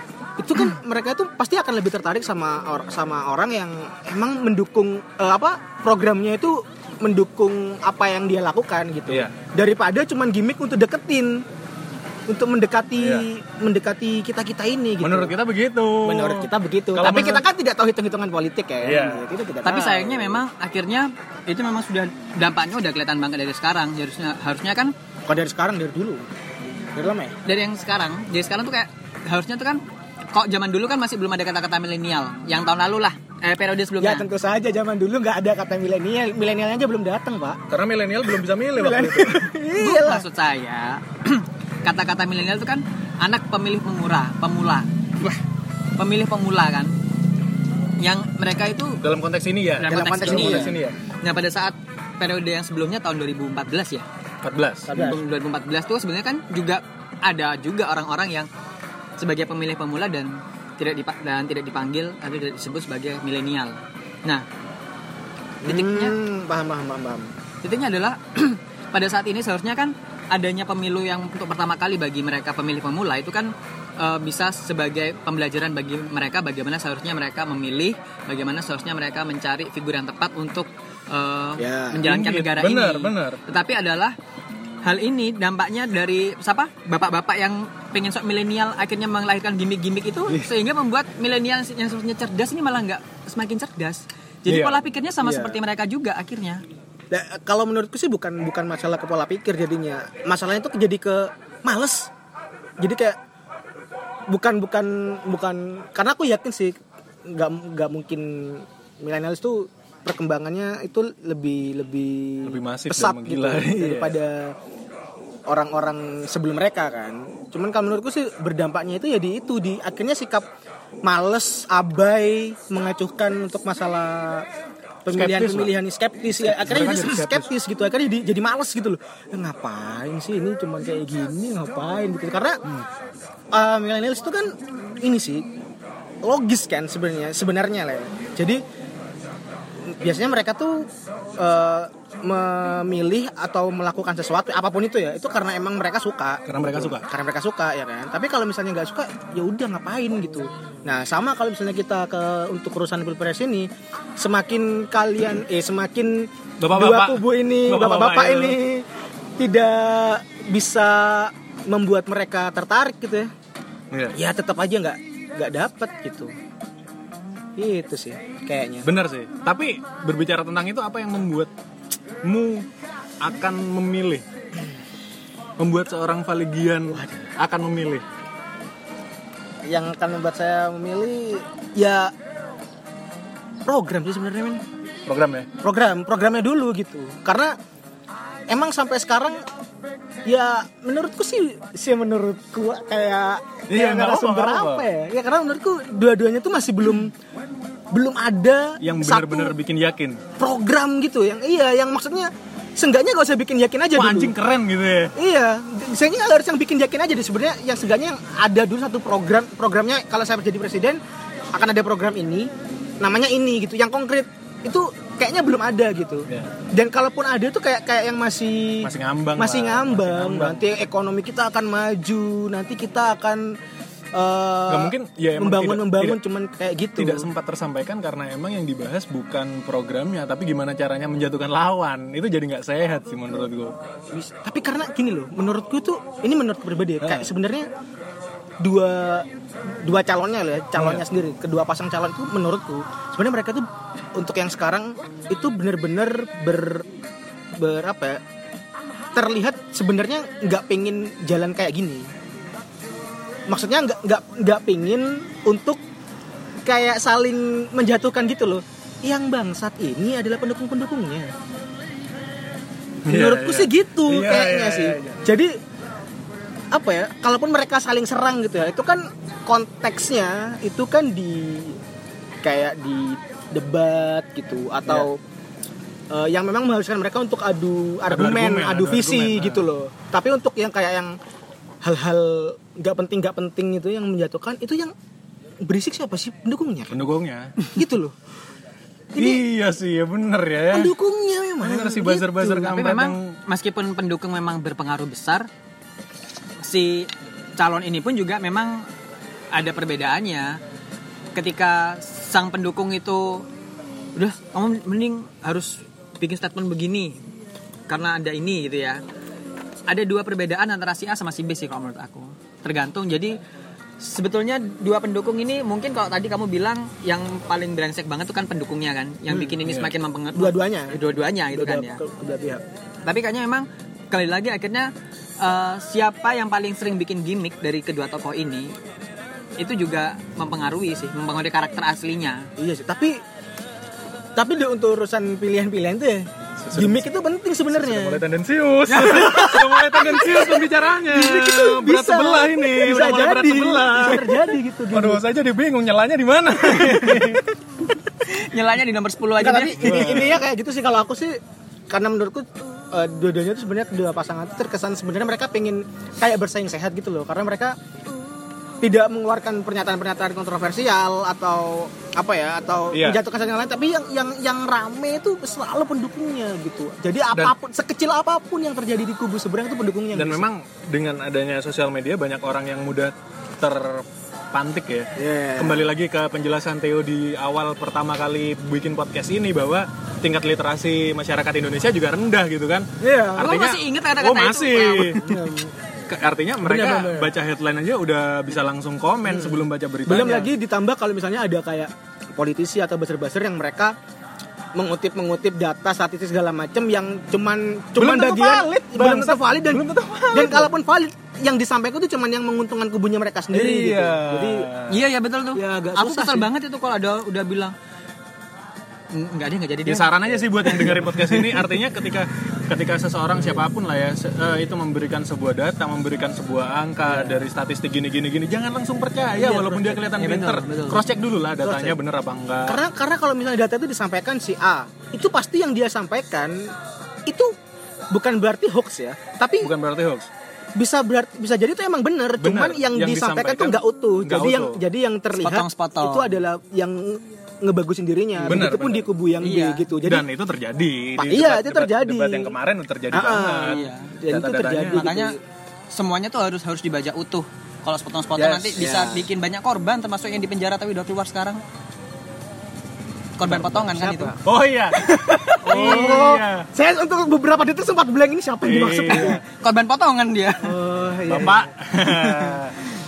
itu kan mereka tuh pasti akan lebih tertarik sama or- sama orang yang emang mendukung eh, apa programnya itu mendukung apa yang dia lakukan gitu Iya. daripada cuman gimmick untuk deketin untuk mendekati Iya. mendekati kita kita ini gitu Menurut kita begitu. menurut kita begitu Kalau tapi kita menurut- kan tidak tahu hitung hitungan politik ya Iya. kita tidak Tapi tahu. sayangnya memang akhirnya itu memang sudah dampaknya udah kelihatan banget dari sekarang. Harusnya harusnya kan kalau dari sekarang dari dulu dari lama ya dari yang sekarang dari sekarang tuh kayak harusnya tuh kan kok zaman dulu kan masih belum ada kata-kata milenial yang tahun lalu lah eh, periode ya sebelumnya tentu saja zaman dulu nggak ada kata milenial milenialnya aja belum datang pak Karena milenial belum bisa milih Iya, waktu itu. Bu, Iya lah. maksud saya kata-kata milenial itu kan anak pemilih pemula pemula pemilih pemula kan yang mereka itu Dalam konteks ini ya. Dalam konteks ini konteks ya. ini ya. nah pada saat periode yang sebelumnya tahun 2014 ya 14. Sadar. 2014 tuh sebenarnya kan juga ada juga orang-orang yang sebagai pemilih pemula dan tidak dipa- dan tidak dipanggil atau tidak disebut sebagai milenial. Nah, titiknya Hmm, paham paham paham paham titiknya adalah pada saat ini seharusnya kan adanya pemilu yang untuk pertama kali bagi mereka pemilih pemula itu kan eh, bisa sebagai pembelajaran bagi mereka bagaimana seharusnya mereka memilih, bagaimana seharusnya mereka mencari figur yang tepat untuk eh, Ya. menjalankan Mungkin. negara Iya, Benar, ini. benar. Tetapi adalah hal ini dampaknya dari siapa? Bapak-bapak yang pengen sok milenial akhirnya melahirkan gimmick-gimmick itu Iya. sehingga membuat milenial yang seharusnya cerdas ini malah nggak semakin cerdas. Jadi Iya. pola pikirnya sama Iya. seperti mereka juga akhirnya. Nah, kalau menurutku sih bukan bukan masalah ke pola pikir jadinya. Masalahnya itu jadi ke males. Jadi kayak bukan bukan bukan karena aku yakin sih nggak nggak mungkin millennials tuh perkembangannya itu lebih lebih, Lebih masif pesat dan gitu menggila. Iya. daripada orang-orang sebelum mereka kan. Cuman kalau menurutku sih berdampaknya itu ya di itu di akhirnya sikap males, abai, mengacuhkan untuk masalah Skeptis lah. pemilihan-pemilihan skeptis, ya. akhirnya Mereka jadi jadi skeptis. gitu akhirnya jadi, jadi males gitu loh Ya, ngapain sih ini cuman kayak gini ngapain gitu karena eh, millennials itu kan ini sih logis kan sebenarnya sebenarnya lah ya. jadi biasanya mereka tuh eh, memilih atau melakukan sesuatu apapun itu ya itu karena emang mereka suka Karena mereka suka. karena mereka suka ya kan tapi kalau misalnya nggak suka ya udah ngapain gitu nah sama kalau misalnya kita ke untuk urusan pilpres ini semakin kalian eh semakin Bapak-bapak. dua kubu ini Bapak-bapak bapak-bapak itu. ini tidak bisa membuat mereka tertarik gitu ya Iya. ya tetap aja nggak nggak dapat gitu itu sih kayaknya Benar sih. Tapi berbicara tentang itu apa yang membuatmu akan memilih? Membuat seorang Valigian akan memilih. yang akan membuat saya memilih ya program sih sebenarnya men Program ya. program programnya dulu gitu karena emang sampai sekarang ya menurutku sih sih menurutku kayak kayak Iya, nggak narasumber apa-apa, apa, nggak ya ya karena menurutku dua-duanya tuh masih belum belum ada Yang satu benar-benar bikin yakin. program gitu yang iya yang maksudnya seenggaknya gak usah bikin yakin aja dulu. Wah, anjing keren gitu ya. Iya, misalnya harus yang bikin yakin aja deh sebenarnya yang seenggaknya yang ada dulu satu program programnya kalau saya menjadi presiden akan ada program ini namanya ini gitu yang konkret itu kayaknya belum ada gitu. Iya. Dan kalaupun ada tuh kayak kayak yang masih Masih ngambang Masih lah, ngambang. masih ngambang. Nanti ekonomi kita akan maju, nanti kita akan eh, Nggak mungkin, ya emang membangun tidak- membangun tidak- cuman kayak gitu. Tidak sempat tersampaikan karena emang yang dibahas bukan programnya, tapi gimana caranya menjatuhkan lawan. Itu jadi nggak sehat sih menurut gua. Tapi karena gini loh, menurutku tuh ini menurut pribadi ya, kayak sebenarnya dua dua calonnya lah ya, calonnya sendiri kedua pasang calon itu menurutku sebenarnya mereka tuh untuk yang sekarang itu bener-bener ber berapa ya, terlihat sebenarnya nggak pengen jalan kayak gini maksudnya nggak nggak nggak pengen untuk kayak saling menjatuhkan gitu loh yang bangsat ini adalah pendukung pendukungnya menurutku Iya, sih iya. gitu Iya, kayaknya iya, sih iya, iya. jadi apa ya kalaupun mereka saling serang gitu ya itu kan konteksnya itu kan di kayak di debat gitu atau eh, yang memang mengharuskan mereka untuk adu argumen, Iya. argumen, adu adu visi argumen, gitu ah. loh. Tapi untuk yang kayak yang hal-hal nggak penting nggak penting itu yang menjatuhkan itu yang berisik siapa sih pendukungnya kan? pendukungnya gitu loh. Jadi iya sih ya bener ya pendukungnya memang. bener sih gitu. buzzer-buzzer kan? Tapi kampret memang yang meskipun pendukung memang berpengaruh besar, si calon ini pun juga memang ada perbedaannya. Ketika sang pendukung itu udah kamu mending harus bikin statement begini karena ada ini gitu ya. Ada dua perbedaan antara si A sama si B sih kalau menurut aku. Tergantung. Jadi sebetulnya dua pendukung ini mungkin kalau tadi kamu bilang yang paling brengsek banget tuh kan pendukungnya kan, yang bikin ini iya. semakin mempengaruhi Dua-duanya. Dua-duanya gitu kan ya Kedua- kedua pihak. tapi kayaknya memang kali lagi akhirnya eh, siapa yang paling sering bikin gimmick dari kedua tokoh ini itu juga mempengaruhi sih mempengaruhi karakter aslinya Iya sih, tapi tapi deh untuk urusan pilihan-pilihan tuh ya, gimmick itu penting sebenarnya. Sudah mulai tendensius Sudah mulai tendensius pembicaraannya Berat sebelah ini bisa Udah mulai berat jadi, sebelah bisa terjadi gitu. gimmick. Waduh saya jadi bingung nyelanya di mana nyelanya di nomor 10 aja Enggak, deh tapi ini ininya kayak gitu sih kalau aku sih karena menurutku eh, dua-duanya tuh sebenarnya dua pasangan itu terkesan sebenarnya mereka pengen kayak bersaing sehat gitu loh karena mereka tidak mengeluarkan pernyataan-pernyataan kontroversial atau apa ya atau Iya. menjatuhkan satu yang lain tapi yang yang yang rame itu selalu pendukungnya gitu jadi apapun sekecil apapun yang terjadi di kubu seberang itu pendukungnya Dan gitu. memang dengan adanya sosial media banyak orang yang mudah terpantik ya. Iya. Kembali lagi ke penjelasan Theo di awal pertama kali bikin podcast ini bahwa tingkat literasi masyarakat Indonesia juga rendah gitu kan. Iya. Lo masih ingat kata-kata oh, itu? masih. Ke- Artinya mereka Bener, bener. baca headline aja udah bisa langsung komen sebelum baca beritanya. Belum lagi ditambah kalau misalnya ada kayak politisi atau buzzer-buzzer yang mereka mengutip mengutip data statistik segala macam yang cuman cuman tentu bagian valid, belum bangsat. tentu valid dan Belum tentu valid. dan kalaupun valid yang disampaikan itu cuman yang menguntungkan kubunya mereka sendiri gitu. Iya. Jadi iya ya betul tuh Ya, agak aku susah kesel sih. banget itu kalau ada udah bilang nggak deh nggak jadi Ya deh saran aja sih buat yang dengerin podcast ini artinya ketika ketika seseorang siapapun lah ya se- eh, itu memberikan sebuah data, memberikan sebuah Iya. angka dari statistik gini gini gini jangan langsung percaya Ya, walaupun dia kelihatan Iya, pinter. betul, betul. Cross check dulu lah datanya bener apa enggak. karena karena kalau misalnya data itu disampaikan si A itu pasti yang dia sampaikan itu bukan berarti hoax ya tapi Bukan berarti hoax. bisa berat, bisa jadi itu emang bener, Bener, cuman yang, yang disampaikan disampaikan tuh nggak utuh nggak jadi yang utuh. jadi yang terlihat Sepotong-sepotong. itu adalah yang ngebagusin dirinya Bener, begitupun bener. di kubu yang Iya. B gitu jadi Dan itu terjadi. Pa- iya, Di debat- itu debat- terjadi. Debat yang kemarin itu terjadi Ah, ah, banget. iya. Dan itu Data-datanya. terjadi. gitu. makanya semuanya tuh harus harus dibaca utuh kalau sepotong-sepotong Yes, nanti bisa ya. bikin banyak korban termasuk yang di penjara tapi udah keluar sekarang korban potongan kan itu Oh iya. Oh, iya. saya untuk beberapa detik sempat bilang ini siapa yang dimaksud Iya. korban potongan dia Oh, iya. Bapak.